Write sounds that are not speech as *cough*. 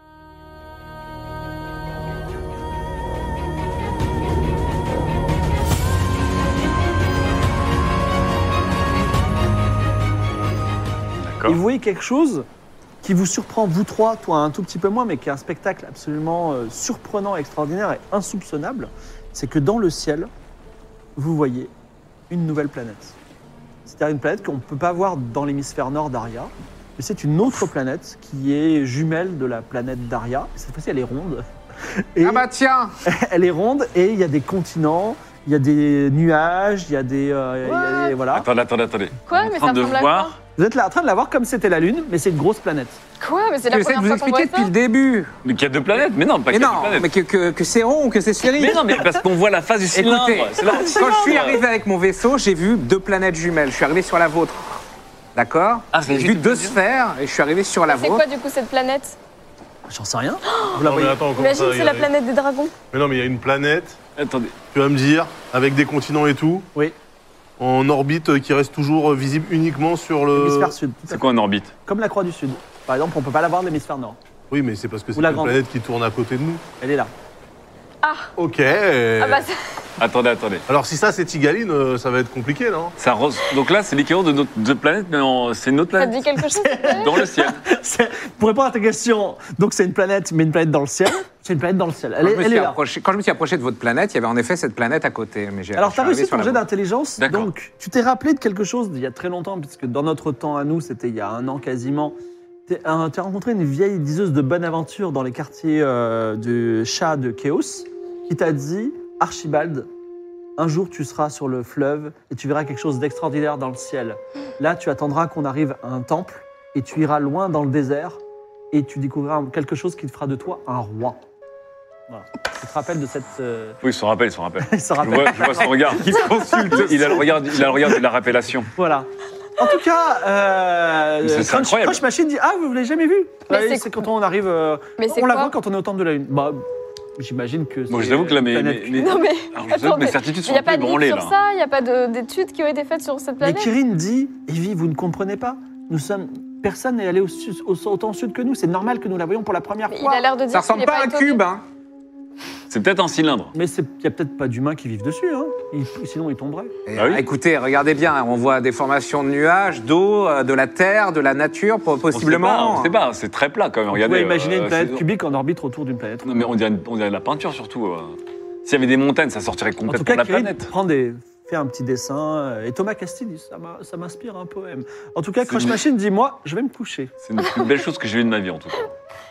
Et D'accord. vous voyez quelque chose qui vous surprend, vous trois, toi un tout petit peu moins, mais qui est un spectacle absolument euh, surprenant, extraordinaire et insoupçonnable, c'est que dans le ciel, vous voyez une nouvelle planète. C'est-à-dire une planète qu'on ne peut pas voir dans l'hémisphère nord d'Aria, mais c'est une autre planète qui est jumelle de la planète d'Aria. Cette fois-ci, elle est ronde. Et Ah bah tiens Elle est ronde et il y a des continents, il y a des nuages, il y a des... euh, il y a des- voilà. Attendez, attendez, attendez. Quoi On est Mais en ça train me de semble voir. Vous êtes là en train de la voir comme c'était la Lune, mais c'est une grosse planète. Quoi Mais c'est la J'essaie de première vous fois qu'on expliquer voit depuis ça. le début. Mais qu'il y a deux planètes Mais non, pas Mais qu'il y a deux non, planètes. mais que, que, que c'est rond, que c'est serré. Mais non, mais parce qu'on voit la face du cylindre. Écoutez, C'est la- quand je suis arrivé avec mon vaisseau, j'ai vu deux planètes jumelles. Je suis arrivé sur la vôtre. D'accord Ah, c'est J'ai vu juste deux une planète. sphères et je suis arrivé sur la C'est quoi vôtre. du coup cette planète J'en sais rien. Vous Oh, la Non mais voyez attends, comment Imagine ça, c'est la regardez planète des dragons. Mais non, mais il y a une planète, Attendez. tu vas me dire, avec des continents et tout. Oui. En orbite euh, qui reste toujours euh, visible uniquement sur le. L'hémisphère sud. tout à C'est fait. quoi en orbite Comme la croix du sud. Par exemple, on peut pas la voir de l'hémisphère nord. Oui, mais c'est parce que Ou c'est la une grande. planète qui tourne à côté de nous. Elle est là. Ok. Ah bah ça- Attendez, attendez. Alors si ça c'est Tigaline, euh, ça va être compliqué, non Ça rose. Donc là, c'est l'équivalent de notre deux planètes, mais en- c'est une autre ça te dit planète. quelque chose cette planète Dans le ciel. *laughs* C'est- Pour répondre à ta question, donc c'est une planète, mais une planète dans le ciel. Ah, C'est une planète dans le ciel. Elle, Quand est- je, me elle suis est là. approché, quand je me suis approché de votre planète, il y avait en effet cette planète à côté. Mais j'ai- Alors, t'as je suis arrivé réussi sur ton la jet vôtre. d'intelligence. D'accord. Donc, tu t'es rappelé de quelque chose d'il y a très longtemps, puisque dans notre temps à nous, c'était il y a un an quasiment. T'es- un- T'as rencontré une vieille diseuse de bonne aventure dans les quartiers euh, du chat de Chaos, qui t'a dit Archibald, un jour tu seras sur le fleuve et tu verras quelque chose d'extraordinaire dans le ciel. Là, tu attendras qu'on arrive à un temple et tu iras loin dans le désert et tu découvriras quelque chose qui te fera de toi un roi. Voilà. Tu te rappelles de cette. euh, *laughs* Oui, il s'en rappelle, il s'en rappelle. Je ce rappel vois, je vois son regard. Il consulte. Il a le regard, il a le regard de la rappellation. Voilà. En tout cas, euh, Mais c'est- c'est Crunch, incroyable. Crunch Machine dit Ah, vous ne l'avez jamais vu Mais Ouais, c'est- C'est quand on arrive. euh, Mais c'est on la voit quoi quand on est au temple de la Lune. Bah, j'imagine que. Bon, c'est je vous avoue que là, une mes, planète mes, qui- mes- Non mais alors, je vous avoue que mes attendez, certitudes il sont n'y un a pas peu de livre branlées, sur là. ça, il n'y a pas de- d'études qui ont été faites sur cette Mais planète. Kirin dit Evie, vous ne comprenez pas. Nous sommes. Personne n'est allé au su- au- autant au sud que nous. C'est normal que nous la voyons pour la première Mais il fois. a l'air de dire Ça qu'il ressemble est pas à un étonné. cube, hein C'est peut-être un cylindre. Mais c'est- il n'y a peut-être pas d'humains qui vivent dessus. Hein. Ils- sinon, ils tomberaient. Et, Bah oui. euh, Écoutez, regardez bien, on voit des formations de nuages, d'eau, euh, de la terre, de la nature, po- On sait pas, possiblement. On sait pas, c'est très plat quand même. On Regardez. pourrait imaginer euh, une planète c'est- cubique en orbite autour d'une planète. Non, mais on dirait, une- on dirait de la peinture surtout. euh. S'il y avait des montagnes, ça sortirait En tout complètement de cas, la Kirin planète. prend des, fait un petit dessin. euh, Et Thomas Castille dit ça m'a- Ça m'inspire un poème. En tout cas, C'est Crush une- Machine dit Moi, je vais me coucher. C'est une des plus belle chose que j'ai vue de ma vie en tout cas.